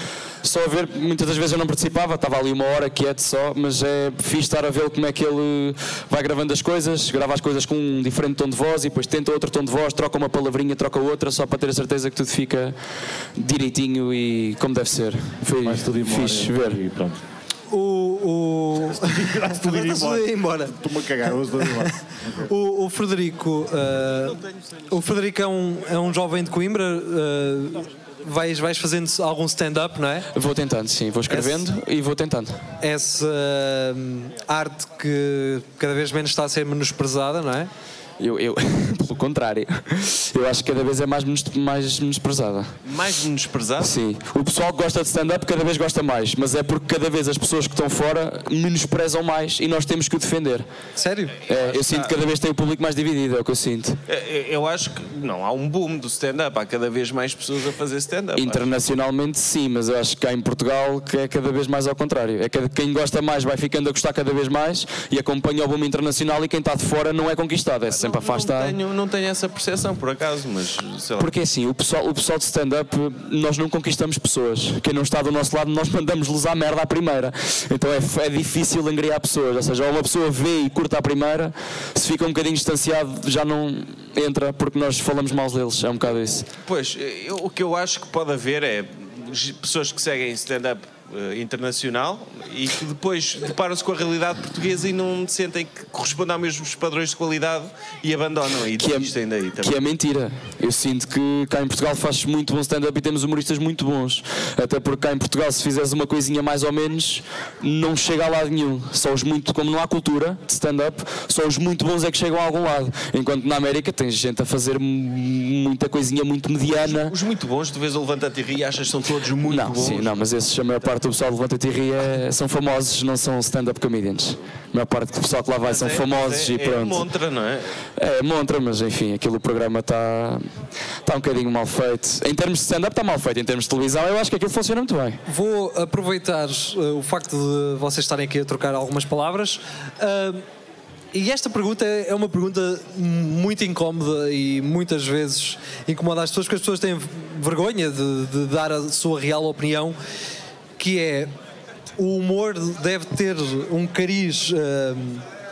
só a ver. Muitas das vezes eu não participava, estava ali uma hora quieto só, mas é fixe estar a ver como é que ele vai gravando as coisas, grava as coisas com um diferente tom de voz e depois tenta outro tom de voz, troca uma palavrinha, troca outra, só para ter a certeza que tudo fica direitinho e como deve ser. Foi fixe ver. O. o... tudo ir Está-se embora. tudo a ir embora. Estou-me a cagar, hoje estou a ir embora. O, o Frederico. ah, o Frederico é um, é um jovem de Coimbra. ah, vais, vais fazendo algum stand-up, não é? Vou tentando, sim, vou escrevendo e vou tentando. essa hum, arte que cada vez menos está a ser menosprezada, não é? Eu, eu- pelo contrário, eu acho que cada vez é mais, menos- mais menosprezada. Mais menosprezado? Sim. O pessoal que gosta de stand-up cada vez gosta mais, mas é porque cada vez as pessoas que estão fora menosprezam mais e nós temos que o defender. Sério? É, eu sinto que cada vez tem o público mais dividido, é o que eu sinto. Eu eu acho que não, há um boom do stand-up, há cada vez mais pessoas a fazer stand-up. Internacionalmente sim, mas eu acho que cá em Portugal que é cada vez mais ao contrário. É que quem gosta mais vai ficando a gostar cada vez mais e acompanha o boom internacional e quem está de fora não é conquistado, é sempre afastado. Tenho- não tenho essa percepção, por acaso, mas sei lá. Porque assim, o pessoal, o pessoal de stand-up, nós não conquistamos pessoas. Quem não está do nosso lado, nós mandamos-lhes à merda à primeira. Então é, f- é difícil angriar pessoas. Ou seja, ou uma pessoa vê e curta à primeira, se fica um bocadinho distanciado, já não entra, porque nós falamos mal deles. É um bocado isso. Pois, eh, eu- o que eu acho que pode haver é g- pessoas que seguem stand-up eh, internacional e que depois deparam-se com a realidade portuguesa e não sentem que corresponde aos mesmos padrões de qualidade e abandonam e desistem daí também. Que é mentira. Eu sinto que cá em Portugal faz muito bom stand-up e temos humoristas muito bons. Até porque cá em Portugal, se fizeres uma coisinha mais ou menos, não chega a lado nenhum. Só os muito, como não há cultura de stand-up, só os muito bons é que chegam a algum lado. Enquanto na América tens gente a fazer mu- muita coisinha muito mediana. Os muito bons, tu vês o Levanta-te e ri e achas que são todos muito é- Não, bons. sim, não, mas esses, a maior parte do pessoal de Levanta-te e Ri é- são famosos, não são stand-up comedians. A maior parte do pessoal que lá vai são É- famosos é- e É pronto. montra, não é? É montra, mas enfim, aquilo programa está tá um bocadinho mal feito. Em termos de stand-up tá está mal feito, em termos de televisão eu acho que aquilo funciona muito bem. Vou aproveitar eh, o facto de vocês estarem aqui a trocar algumas palavras. Ah, e esta pergunta é é uma pergunta muito incómoda e muitas vezes incomoda as pessoas, porque as pessoas têm vergonha de, de dar a sua real opinião, que é o humor deve ter um cariz hum,